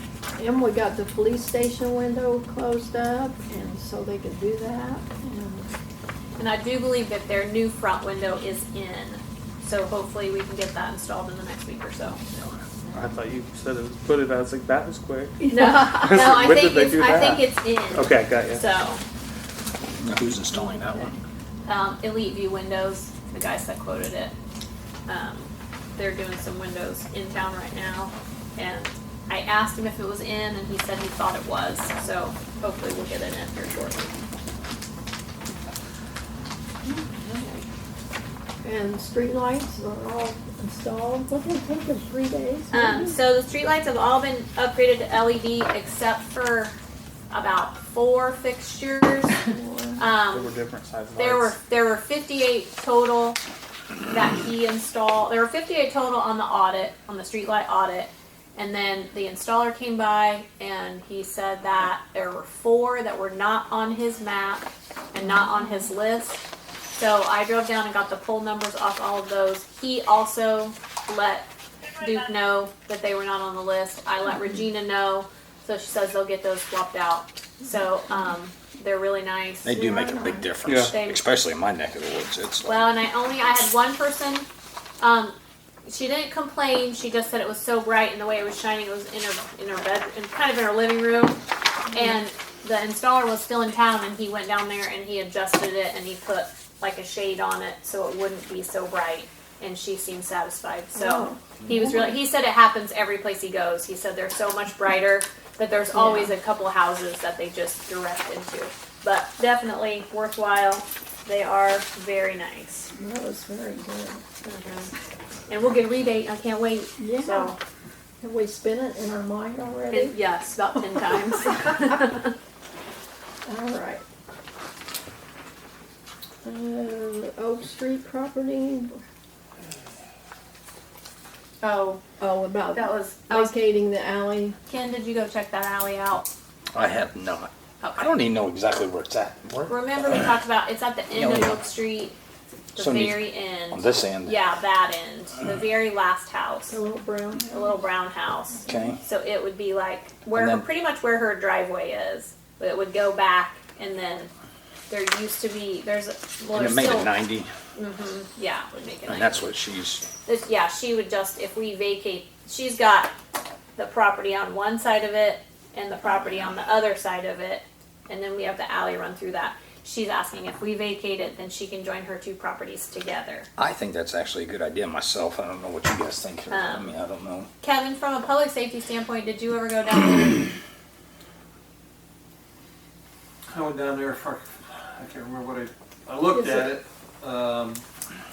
And we got the police station window closed up, and so they could do that. And And I do believe that their new front window is in, so hopefully we can get that installed in the next week or so. I thought you said it was put it. I was like, that was quick. No, no, I When did think they it's, do I that? think it's in. Okay, got you. So, Who's installing that one? um, Elite View Windows, the guys that quoted it, um, they're doing some windows in town right now. And I asked him if it was in, and he said he thought it was, so hopefully we'll get it in here shortly. and streetlights are all installed. What did it take us, three days? Um, maybe? so the streetlights have all been upgraded to LED except for about four fixtures. There were Um, different sizes. there were, there were fifty-eight total that he installed, there were fifty-eight total on the audit, on the streetlight audit. And then the installer came by and he said that there were four that were not on his map and not on his list. So I drove down and got the poll numbers off all of those. He also let Duke know that they were not on the list. I let Regina know, so she says they'll get those swapped out. So um, they're really nice. They do make a big difference, Yeah. especially in my neck of the woods. It's like, Well, and I only I had one person. Um, she didn't complain. She just said it was so bright and the way it was shining. It was in her in her bed, in, kind of in her living room. And the installer was still in town, and he went down there and he adjusted it and he put like a shade on it so it wouldn't be so bright. And she seemed satisfied. So he was really. He said it happens every place he goes. He said they're so much brighter that there's always a couple houses that they just direct into. But definitely worthwhile. They are very nice. That was very good. And we'll get a rebate. I can't wait. Yeah, So, have we spent it in our mind it- already? yes, about 10 times. All right. Um, Oak Street property, oh, oh, about that was. I was vacating the alley. Ken, did you go check that alley out? I have not. I Okay. don't even know exactly where it's at. Where? Remember we talked about it's at the end Oh, Yeah, of yeah. Oak Street, the So neat. very On end. this end. Mm. Yeah, that end. The very last house. The little brown The little brown house. Okay. So it would be like where And her, then- pretty much where her driveway is. But it would go back and then there used to be there's a- well And it there's made still, it 90, yeah, it would make it and nice. that's what she's, This, yeah, she would just, if we vacate, she's got the property on one side of it and the property on the other side of it, and then we have the alley run through that. She's asking if we vacate it, then she can join her two properties together. I think that's actually a good idea myself. I don't know what you guys think. I Um, mean, I don't know. Kevin, from a public safety standpoint, did you ever go down there? I went down there for, I can't remember what I, I looked Is at it. Um,